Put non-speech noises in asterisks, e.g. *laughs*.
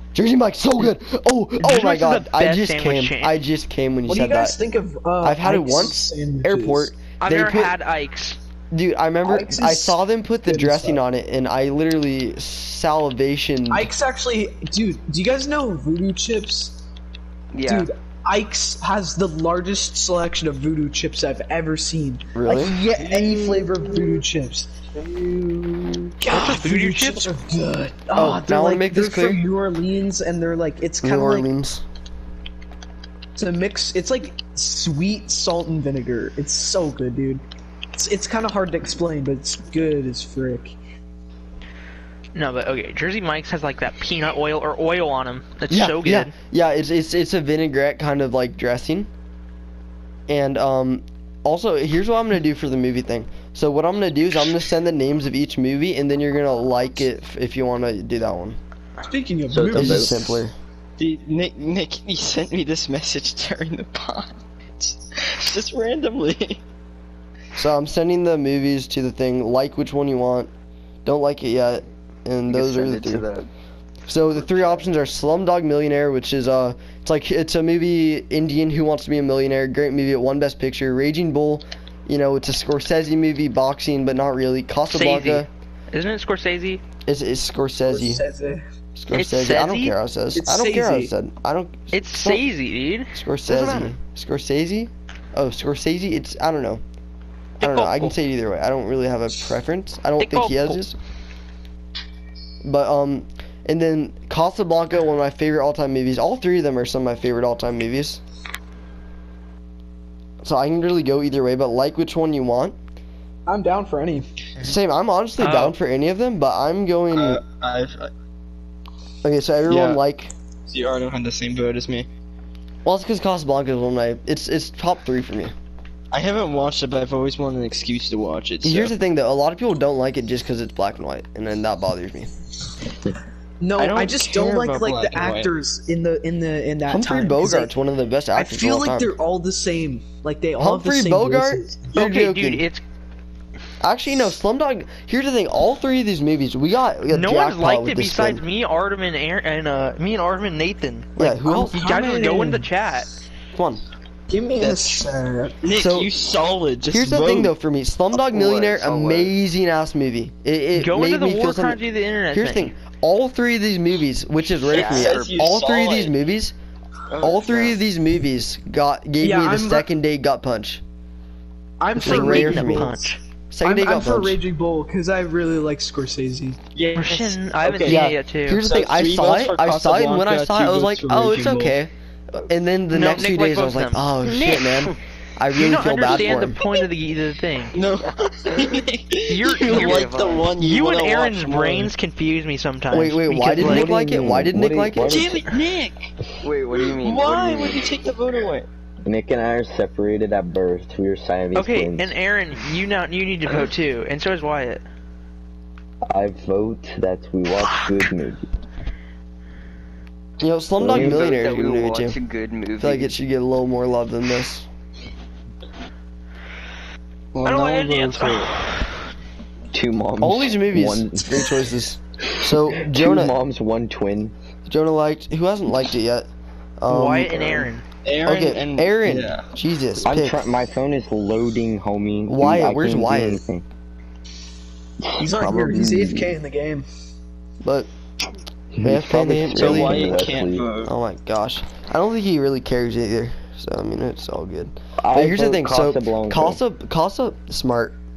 Jersey Mike's so good. Oh, oh my Jersey Mike's is god, the I best just sandwich came. chain. I just came when you What do you said guys that. think of? Uh, I've had it Ike's once. sandwiches? Airport. I've They never put- had Ike's. Dude, I remember Ike's I is saw them put the good dressing stuff. on it, and I literally salivation. Ike's actually, dude. Do you guys know voodoo chips? Yeah. Dude, Ike's has the largest selection of voodoo chips I've ever seen. Really? Like, yeah, any flavor of voodoo chips. God, voodoo, chips? are good. Oh, Oh, they're now I wanna like make this they're from clear. New Orleans, and they're like it's New kind of like Orleans. it's a mix. It's like sweet salt and vinegar. It's so good, dude. It's it's kind of hard to explain, but it's good as frick. No, but okay, Jersey Mike's has like that peanut oil or oil on them. That's yeah, so good. Yeah, yeah, it's it's it's a vinaigrette kind of like dressing. And um Also, here's what I'm gonna do for the movie thing. So what I'm gonna do is I'm gonna send the names of each movie, and then you're gonna like it f- if you wanna do that one. Speaking of So it's a It's movies, just vote. simpler. Dude, Nick, Nick, he sent me this message *laughs* during the pod, just randomly. So I'm sending the movies to the thing. Like which one you want. Don't like it yet. And You can those are send the it three. to the So the three options are Slumdog Millionaire, which is uh, it's like it's a movie Indian who wants to be a millionaire. Great movie at one Best Picture. Raging Bull, you know, it's a Scorsese movie, boxing, but not really. Casablanca, Isn't it Scorsese? it's, it's Scorsese. Scorsese. Scorsese. It's I don't Sezi? care how it says. It's I don't care how it Sezi. said. I don't. It's Well- Sazy, dude. Doesn't Scorsese. matter. Scorsese. Oh, Scorsese. It's I don't know. I don't know. I can say it either way. I don't really have a preference. I don't think he has this. But um, and then Casablanca, one of my favorite all-time movies. All three of them are some of my favorite all-time movies. So I can really go either way, but like which one you want. I'm down for any. Same. I'm honestly Oh. down for any of them, but I'm going. Uh, I've, uh, okay, so everyone yeah. like. you are not on the same boat as me. Well, it's because Casablanca is one of my. It's it's top three for me. I haven't watched it, but I've always wanted an excuse to watch it. So. Here's the thing, though. A lot of people don't like it just because it's black and white, and then that bothers me. No, I I, don't just care don't like about like black the and white. actors in the in the in that Humphrey time, 'cause, like, Bogart's one of the best I actors feel of all like time. they're all the same. Like they all Humphrey have the same Bogart. voices. You're okay, joking. dude, it's Actually, no. Slumdog. Here's the thing. All three of these movies, we got. We got no jackpot one's liked with it this besides thing. me, Artem, and Aaron, and uh, me and Artem and Nathan. Yeah. Who else? You guys just go in the chat. Come on. Give me That's- sec. Nick, So- you solid. Just Here's the vote. thing, though. For me, Slumdog Upload, Millionaire, upload. amazing ass movie. It, it Go made into the me feel war crimes something. of the internet. Here's the thing. All three of these movies, which is rare Yeah, it for says me, you all saw three of it. these movies, Oh, all three yeah. of these movies got gave Yeah, me the I'm- second day gut punch. I'm like for rare for Raging me. Bull. Second I'm, day I'm gut for punch. Raging Bull because I really like Scorsese. We're Yes. shitting- I haven't Okay. seen Yeah, it yet, too. Here's the So thing. I three saw votes it. for I saw it, and when I Casablanca, saw it, I two was like, votes for "Oh, it's Raging Bull." okay." And then the No, next few Nick, like days, I was both like, them. "Oh shit, Nick! man! I you really don't feel bad for understand him." the point of the, the thing. *laughs* No. *laughs* You're- *laughs* you you're- like the one you, You and wanna Aaron's watch more. brains confuse me sometimes. Wait, wait. Why because, did like, Nick like it? Why did What Nick do you- like why it? do you- Damn it, Nick! Wait, what do you mean? Why What do would you you mean? take the vote away? Nick and I are separated at birth. We are Siamese Okay, twins. and Aaron, you now you need to vote too, and so is Wyatt. I vote that we watch good movies. You know, Slumdog You vote Millionaire is a that we good movie watch a too. good movie. I feel like it should get a little more love than this. Well, I don't no want one any voted for it. answer. Two moms. All these movies, One, three choices. *laughs* So two Jonah, moms, one twin. Jonah liked. Who hasn't liked it yet? Um, Oh, Wyatt and Aaron. Aaron Okay, and Aaron. Yeah. Jesus, I'm pick. try- my phone is loading, homie. Dude, Wyatt, I where's can't do Wyatt? anything. He's not here. He's AFK in the game. But He's probably AFK in the So streaming Really? Wyatt directly. can't vote. oh my gosh, I don't think he really cares either. So I mean, it's all good. I But here's the vote thing. So Casablanca. Casa Casa smart.